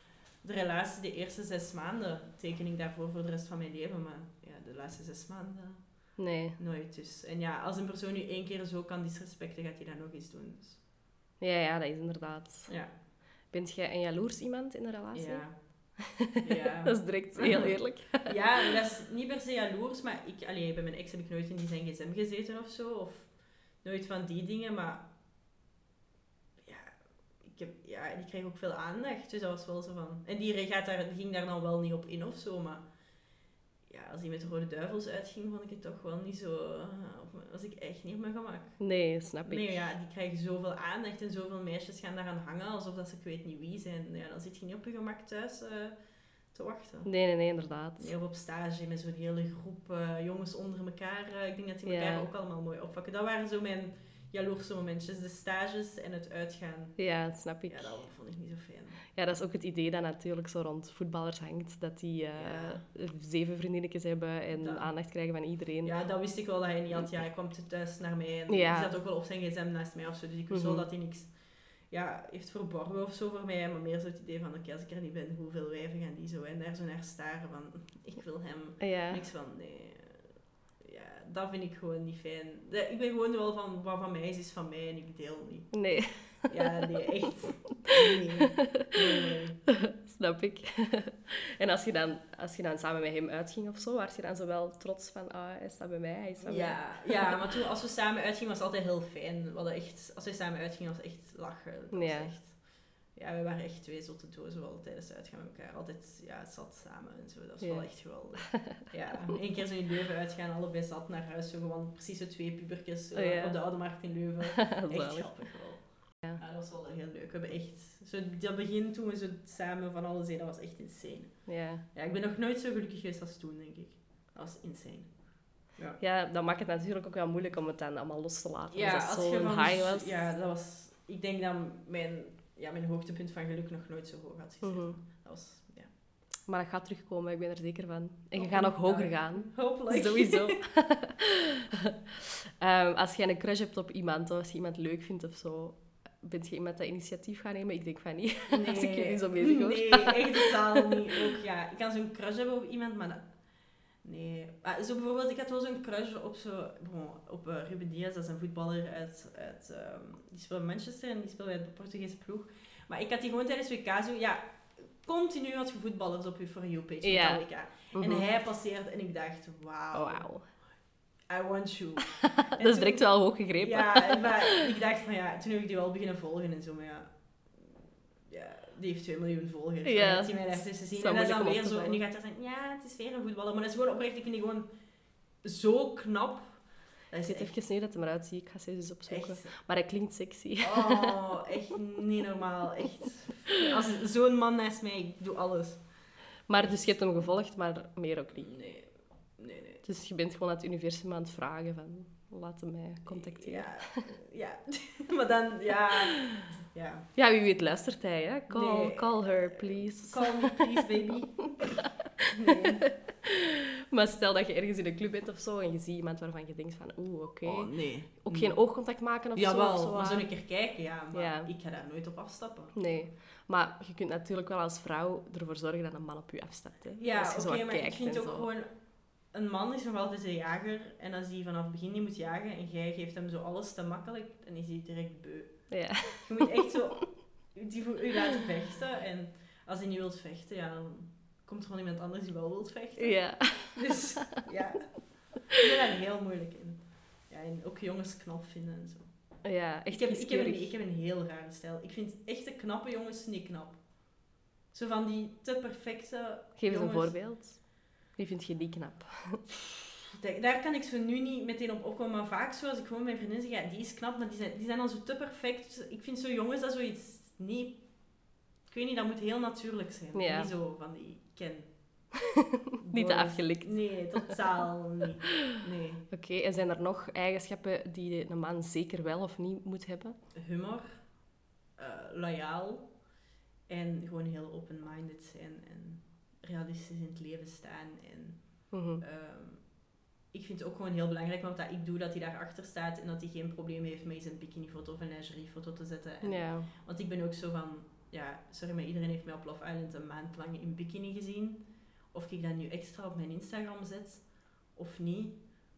de relatie de eerste zes maanden. Teken ik daarvoor voor de rest van mijn leven, maar ja, de laatste zes maanden eh, Nee. nooit dus. En ja, als een persoon nu één keer zo kan disrespecten, gaat hij dat nog eens doen. Dus, Ja, ja, dat is inderdaad. ja. Bent jij een jaloers iemand in een relatie? Ja. Ja. Dat is direct heel eerlijk. ja, dat is niet per se jaloers, maar ik, allee, bij mijn ex heb ik nooit in die zijn gsm gezeten of zo, of nooit van die dingen, maar ja, ik heb, ja, die kreeg ook veel aandacht, dus dat was wel zo van. En die gaat daar, die ging daar dan wel niet op in of zo, maar ja, als die met de Rode Duivels uitging, vond ik het toch wel niet zo, eh, op mijn- was ik echt niet op mijn gemak. Nee, snap ik. Nee, ja, die krijgen zoveel aandacht en zoveel meisjes gaan daaraan hangen, alsof dat ze ik weet niet wie zijn. Ja, dan zit je niet op je gemak thuis eh, te wachten. Nee, nee, nee, inderdaad. Heel op stage met zo'n hele groep eh, jongens onder elkaar. Eh, ik denk dat die elkaar Ja. ook allemaal mooi opvakken. Dat waren zo mijn jaloerse momentjes. De stages en het uitgaan. Ja, snap ik. Ja, dat vond ik niet zo fijn. Ja, dat is ook het idee dat natuurlijk zo rond voetballers hangt. Dat die eh, Ja. zeven vriendinnetjes hebben en Dat. aandacht krijgen van iedereen. Ja, dat wist ik wel dat hij niet had. Ja, hij kwam te thuis naar mij en Mm. Ja. hij zat ook wel op zijn gsm naast mij of zo. Dus ik wist wel Mhm. dat hij niks ja, heeft verborgen of zo voor mij. Maar meer zo het idee van, oké, als ik er niet ben, hoeveel wijven gaan die zo? En daar zo naar staren van, ik wil hem. Ja. Niks van, nee. Ja, dat vind ik gewoon niet fijn. De- Ik ben gewoon wel van, wat van mij is, is van mij en ik deel niet. Nee, Ja, nee, echt. Nee. Nee, nee. Snap ik. en als je, dan, als je dan samen met hem uitging of zo, was je dan zo wel trots van, ah, hij staat bij mij, hij is van mij. Ja, ja, maar toen, als we samen uitgingen, was het altijd heel fijn. We hadden echt, als we samen uitgingen, was het echt lachen. Dat was Ja. echt, ja, we waren echt twee zotte dozen wel tijdens het uitgaan met elkaar. Altijd ja, zat samen en zo. Dat was Ja. wel echt geweldig. Ja, één keer zo in Leuven uitgaan, allebei zat naar huis. Zo gewoon precies de twee pubertjes zo, Oh, ja. op de Oude Markt in Leuven. Echt Zalig. grappig wel. Ja. Ja. dat was wel heel leuk. We hebben echt... Zo, dat begin toen we zo samen van alles deden, dat was echt insane. Ja. Ja, ik ben nog nooit zo gelukkig geweest als toen, denk ik. Dat was insane. ja, dat maakt het natuurlijk ook wel moeilijk om het dan allemaal los te laten. als het zo'n high was. Ja, dat was... Ik denk dat mijn, ja, mijn hoogtepunt van geluk nog nooit zo hoog had gezeten. Mhm. Dat was... Ja. Maar dat gaat terugkomen, ik ben er zeker van. En je Oh, gaat nog dank. hoger gaan. Hopelijk. Sowieso. Ehm, als jij een crush hebt op iemand, of als je iemand leuk vindt of zo, bent je iemand dat initiatief gaat nemen? Ik denk van niet. Als ik jullie zo bezig hoor. Nee, echt totaal niet. Ook, ja, ik kan zo'n crush hebben op iemand, maar dat... Nee. Maar zo bijvoorbeeld, ik had wel zo'n crush op, zo, bon, op eh, Ruben Diaz, dat is een voetballer uit... uit ehm, die speelt bij Manchester en die speelt bij de Portugese ploeg. Maar ik had die gewoon tijdens WK zo... Ja, continu had je voetballers op je For You-page Ja. met dat WK. Mhm. Oh, En hij passeert en ik dacht, wauw, Wauw. I want you. Dat is direct wel hoog gegrepen. Ja, en maar ik dacht van ja, toen heb ik die wel beginnen volgen en zo, maar ja, ja die heeft 2 miljoen volgers. Ja, Ja, dat die mij daar tussen het zien. is En dat is wel dan moeilijk weer zo, om op te en nu gaat hij zeggen, ja, het is weer een voetballer, maar dat is gewoon oprecht, ik vind die gewoon zo knap. Dat is Zit echt, even neer dat hij eruit ziet. Ik ga ze eens opzoeken. echt, Maar hij klinkt sexy. oh, echt niet normaal, echt. Als zo'n man naast mij, ik doe alles. Maar dus je hebt hem gevolgd, maar meer ook niet. Nee, nee, nee. Dus je bent gewoon aan het universum aan het vragen van... Laat hem mij contacteren. Ja, Ja, ja. maar dan, ja, ja. wie weet luistert hij, hè? Call, Nee. call her, please. Call me please, baby. Nee. Maar stel dat je ergens in een club bent of zo en je ziet iemand waarvan je denkt van... Oeh, oké. nee. Ook geen oogcontact maken of zo. of Oh, mm. Jawel, zo, maar hè? zo'n keer kijken, ja. Maar Ja. ik ga daar nooit op afstappen. Nee. Maar je kunt natuurlijk wel als vrouw ervoor zorgen dat een man op je afstapt, hè? Als Ja, je oké, zo wat maar ik kijkt vind en ook zo. gewoon... Een man is nog altijd een jager. En als hij vanaf het begin niet moet jagen en jij geeft hem zo alles te makkelijk, dan is hij direct beu. Ja. Je moet echt zo die voor u laten vechten. En als hij niet wilt vechten, ja, dan komt er gewoon iemand anders die wel wilt vechten. ja. Dus ja, ik ben daar heel moeilijk in. Ja, en ook jongens knap vinden en zo. Ja, Ik heb, ik, echt heb een, kieskeurig. ik heb een heel rare stijl. Ik vind echte knappe jongens niet knap. Zo van die te perfecte Geef eens een jongens. voorbeeld. Wie vind je die knap? Da- Daar kan ik zo nu niet meteen op opkomen. Maar vaak zo, als ik gewoon met mijn vriendin zeg, ja, die is knap, maar die zijn, die zijn dan zo te perfect. Dus Ik vind zo jongens dat zoiets niet... Ik weet niet, dat moet heel natuurlijk zijn. Ja. Niet zo van die ken. Niet te Boys. afgelikt. Nee, totaal niet. Nee. Oké, en zijn er nog eigenschappen die een man zeker wel of niet moet hebben? Humor. eh, loyaal. En gewoon heel open-minded zijn. En realistisch in het leven staan. En Mhm. Ehm, ik vind het ook gewoon heel belangrijk wat dat ik doe, dat hij daarachter staat en dat hij geen probleem heeft met zijn bikinifoto of een lingeriefoto te zetten. En- Ja. Want ik ben ook zo van, ja, sorry, maar iedereen heeft mij op Love Island een maand lang in bikini gezien. Of ik dat nu extra op mijn Instagram zet of niet,